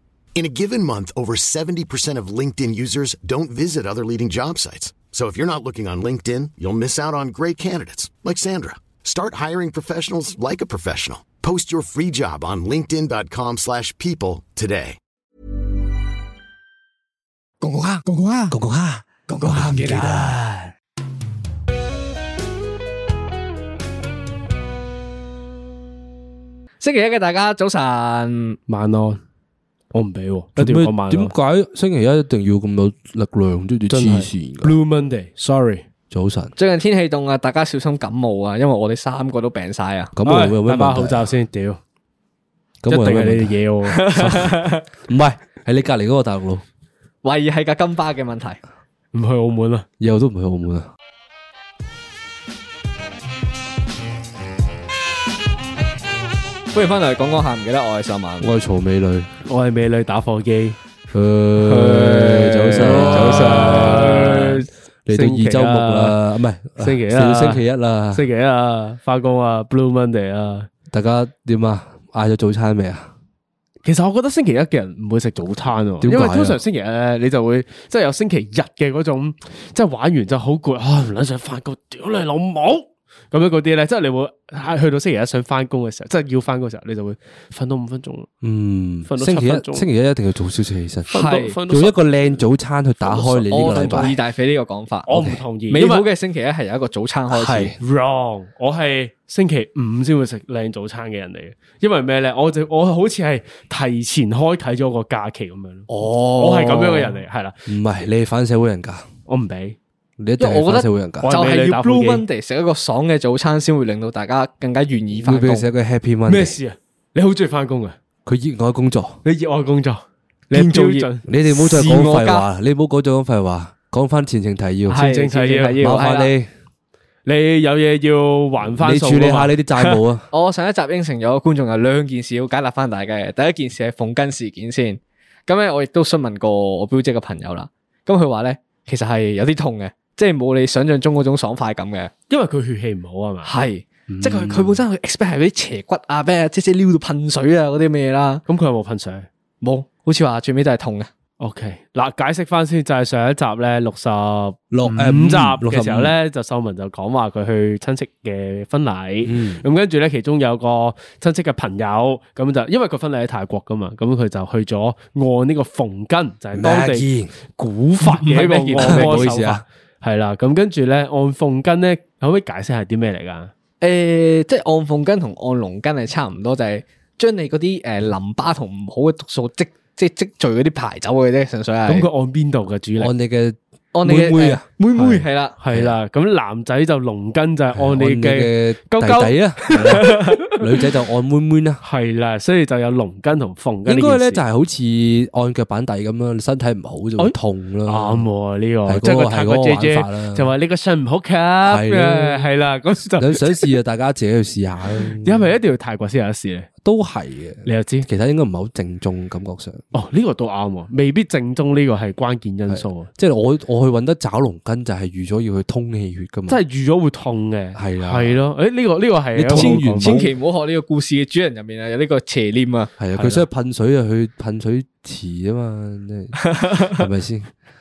In a given month, over 70% of LinkedIn users don't visit other leading job sites. So if you're not looking on LinkedIn, you'll miss out on great candidates like Sandra. Start hiring professionals like a professional. Post your free job on linkedin.com slash people today. Kongoja, Kongoja, Kongoja, Kongoja Mkera. 星期一嘅大家，早晨。晚安，我唔俾喎，一定要咩講晚點安。解星期一一定要咁有力量啫？你真黐係線噶！ Blue Monday，sorry，早晨，最近天氣凍啊，大家小心感冒啊，因為我哋三個都病晒啊。咁我唉有咩戴翻口問題？罩先，屌，咁一定我有咩係你問哋題？嘢喎，唔係，係你隔離嗰個大陸佬，懷疑係架金巴嘅問題。 唔去澳門啦。以後都唔去澳門啊！不如翻嚟講講下，唔記得我係十萬。我係曹美女，我係美女打火 機，誒早晨，早晨，嚟到二周目啦，唔係星期一嚟啊到星期一啦，星期一啊，翻工啊，Blue Monday 啊。大家點啊？嗌咗早餐未啊？其實我覺得星期一嘅人唔會食早餐喎，點因解啊為通常星期一咧，你就會即係有星期日嘅嗰種，即係玩完就好攰，啊唔撚想翻工，屌你老母咁樣嗰啲咧，即係你會去到星期一想翻工嘅時候，即係要翻工嘅時候，你就會瞓多五分鐘，嗯，瞓到星期一七分鐘星期一一定要早少少起身，係瞓到用十一個靚早餐去打開你呢我個禮同意拜。大肥呢個講法。我唔同意，美因好為嘅星期一係由一個早餐開係始。 wrong，我係星期五先會食靚早餐嘅人嚟嘅，因為咩咧？我就我好似係提前開啟咗個假期咁樣咯，哦我係咁樣嘅人嚟，係啦，唔係你係反社會人格，我唔俾。你一因定為係我反覺得社就會人格。我係美係女要打火機 Blue Monday 食一個爽嘅早餐，先會令到大家更加願意翻會俾工你。寫個 Happy 咩 Monday。事啊？你好中意翻工啊？佢熱愛工作，你熱愛工作，你係建造業標準你哋唔好再自講我廢家話，你唔好講再講廢話，講翻前情提要。係正正係要係要麻係啦。煩你有嘢要還你，翻你數處理下你啲債務啊我上一集應承咗觀眾有兩件事要解答翻大家嘅，第一件事係馮根事件先。咁咧，我亦都詢問過我表姐嘅朋友啦。咁佢話咧，其實係有啲痛嘅，即係冇你想象中嗰種爽快感嘅。因為佢血氣唔好啊嘛。係，即係佢佢本身佢 expect 係嗰啲斜骨啊，咩即係撩到噴水啊嗰啲咩嘢啦，咁佢有冇噴水冇，好似話最尾都係痛嘅。 ？OK，嗱，解釋翻先，就係上一集咧 六十六嗯五集嘅時候，誒咧，就秀文就講話佢去親戚嘅婚禮。嗯咁跟住咧，其中有個親戚嘅朋友，咁就因為佢婚禮喺泰國噶嘛，咁佢就去咗按呢個縫根，就係、當地 Maggie 古法嘅一個按唔係唔好摩意手思啊法。係啦，咁跟住咧按縫根咧，可唔可以解釋係啲咩嚟㗎？誒、即係按縫根同按龍根係差唔多，就係、將你嗰啲誒淋巴同唔好嘅毒素積即係積聚嗰啲排走嘅啫，純粹係。咁佢按邊度嘅主力？按你嘅按你嘅妹妹啊誒妹妹係啦。系啦，咁男仔就龍根就係按你嘅，嘅弟鳩鳩 弟啊，係啦女仔就按妹妹啦。係啦，所以就有龍根同應鳳根呢件事。該啊咧就係好似按腳板底咁樣，你身體唔好就會哎痛啦。啱喎呢個，係即係嗰個個泰國姐姐係嗰個玩法啦就話你個肾唔好吸係嘅，啦係啦，咁就你想試啊，大家自己去試下 啦。你係咪一定要泰國先有得試咧？都係嘅，你又知其他應該唔係好正宗，感覺上。哦？呢個都啱喎，未必正宗呢個係關鍵因素啊，即係我我去揾得找龍筋就係預咗要去通氣血噶嘛，啊真係預咗會痛嘅，係啊係咯，诶呢個呢個係你有痛講完過冇千祈唔好學呢個故事嘅主人入面啊，有呢個邪念啊。係啊，佢想去噴水啊，去噴水池啊 嘛，即係係咪先？